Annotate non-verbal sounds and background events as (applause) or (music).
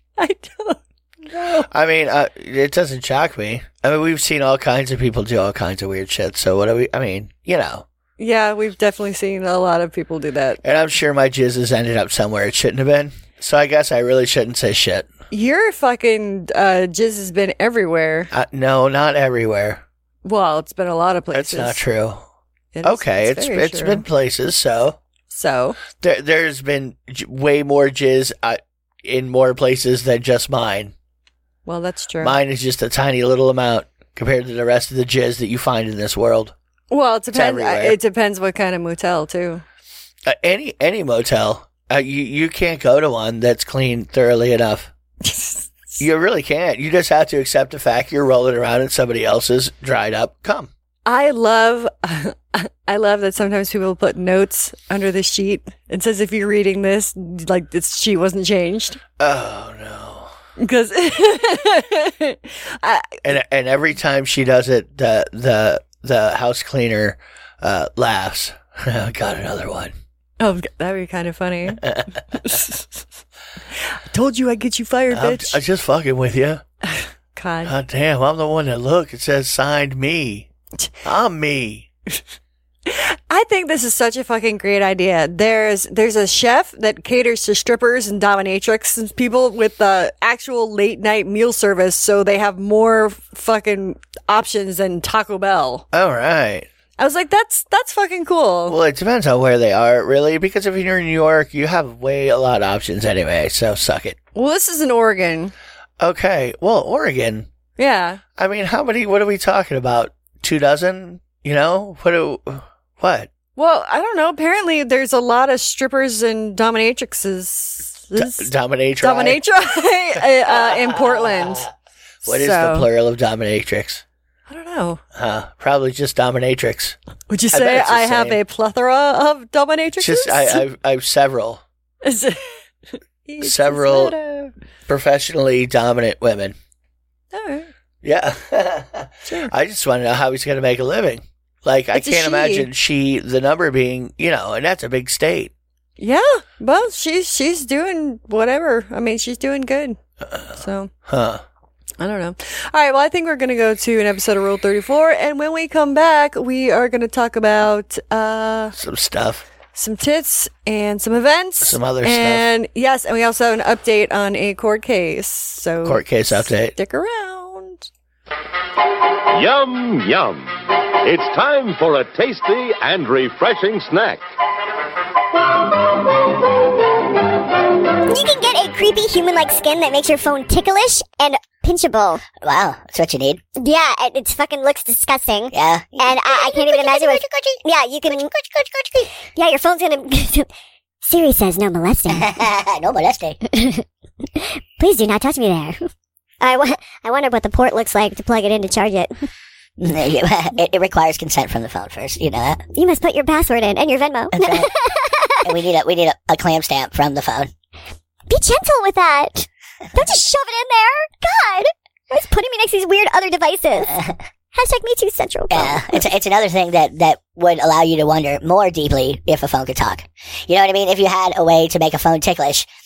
I don't. I mean, uh, it doesn't shock me. I mean, we've seen all kinds of people do all kinds of weird shit. So what do we? I mean, you know. Yeah, we've definitely seen a lot of people do that. And I'm sure my jizz has ended up somewhere it shouldn't have been. So I guess I really shouldn't say shit. Your fucking uh, jizz has been everywhere. Uh, no, not everywhere. Well, it's been a lot of places. That's not true. It is- Okay, it's very it's true. been places. So so. there there's been j- way more jizz uh, in more places than just mine. Well, that's true. Mine is just a tiny little amount compared to the rest of the jizz that you find in this world. well, it depends. everywhere. It depends what kind of motel too. Uh, any any motel, uh, you you can't go to one that's clean thoroughly enough. You really can't. You just have to accept the fact you're rolling around in somebody else's dried up cum. I love, (laughs) I love that sometimes people put notes under the sheet and says if you're reading this, like this sheet wasn't changed Oh no! because (laughs) I, And and every time she does it, the the the house cleaner uh, laughs. (laughs) Got another one. oh that'd be kind (laughs) of funny. (laughs) I told you I'd get you fired, I'm, bitch. I'm just fucking with you. God, God damn! I'm the one that look. It says signed me. I'm me. I think this is such a fucking great idea. There's there's a chef that caters to strippers and dominatrix and people with uh, actual late night meal service, so they have more fucking options than Taco Bell. All right. I was like, that's that's fucking cool. Well, it depends on where they are, really, because if you're in New York, you have way a lot of options anyway. So suck it. Well, this is in Oregon. Okay. Well, Oregon. Yeah. I mean, how many? What are we talking about? Two dozen? You know what? Do, what? Well, I don't know. Apparently, there's a lot of strippers and dominatrixes. D- dominate. Dominatri (laughs) uh, (laughs) in Portland. What is So- the plural of dominatrix? I don't know. Uh, probably just dominatrix. Would you I bet say it's the I, have same. a plethora of dominatrixes? Just I, I've, I've several Is (laughs) it- It's a Several- sweater. professionally dominant women. uh, All right. Yeah, (laughs) I just want to know how he's going to make a living. Like It's a I can't she. imagine she the number being you know, and that's a big state. Yeah. Well, she's she's doing whatever. I mean, she's (sighs) doing good. So Huh. I don't know. All right. Well, I think we're gonna go to an episode of Rule Thirty Four, and when we come back, we are gonna talk about uh Some stuff. some tits and some events, Some other stuff. and yes, and we also have an update on a court case. So Court case update. Stick around. Yum, yum. It's time for a tasty and refreshing snack. You can get a creepy human-like skin that makes your phone ticklish and pinchable. Wow, that's what you need. Yeah, it, it fucking looks disgusting. Yeah. And I, I can't even imagine what. Yeah, you can. Yeah, your phone's gonna (laughs) Siri says no molesting. (laughs) no molesting. (laughs) Please do not touch me there. (laughs) I, wa- I wonder what the port looks like to plug it in to charge it. (laughs) it, it requires consent from the phone first. You know that. You must put your password in and your Venmo. That's (laughs) right. And we need a we need a, a clam stamp from the phone. Be gentle with that. Don't just shove it in there. God, it's putting me next to these weird other (laughs) devices. Hashtag me too central. Yeah, it's it's another thing that that would allow you to wonder more deeply if a phone could talk. You know what I mean? If you had a way to make a phone ticklish,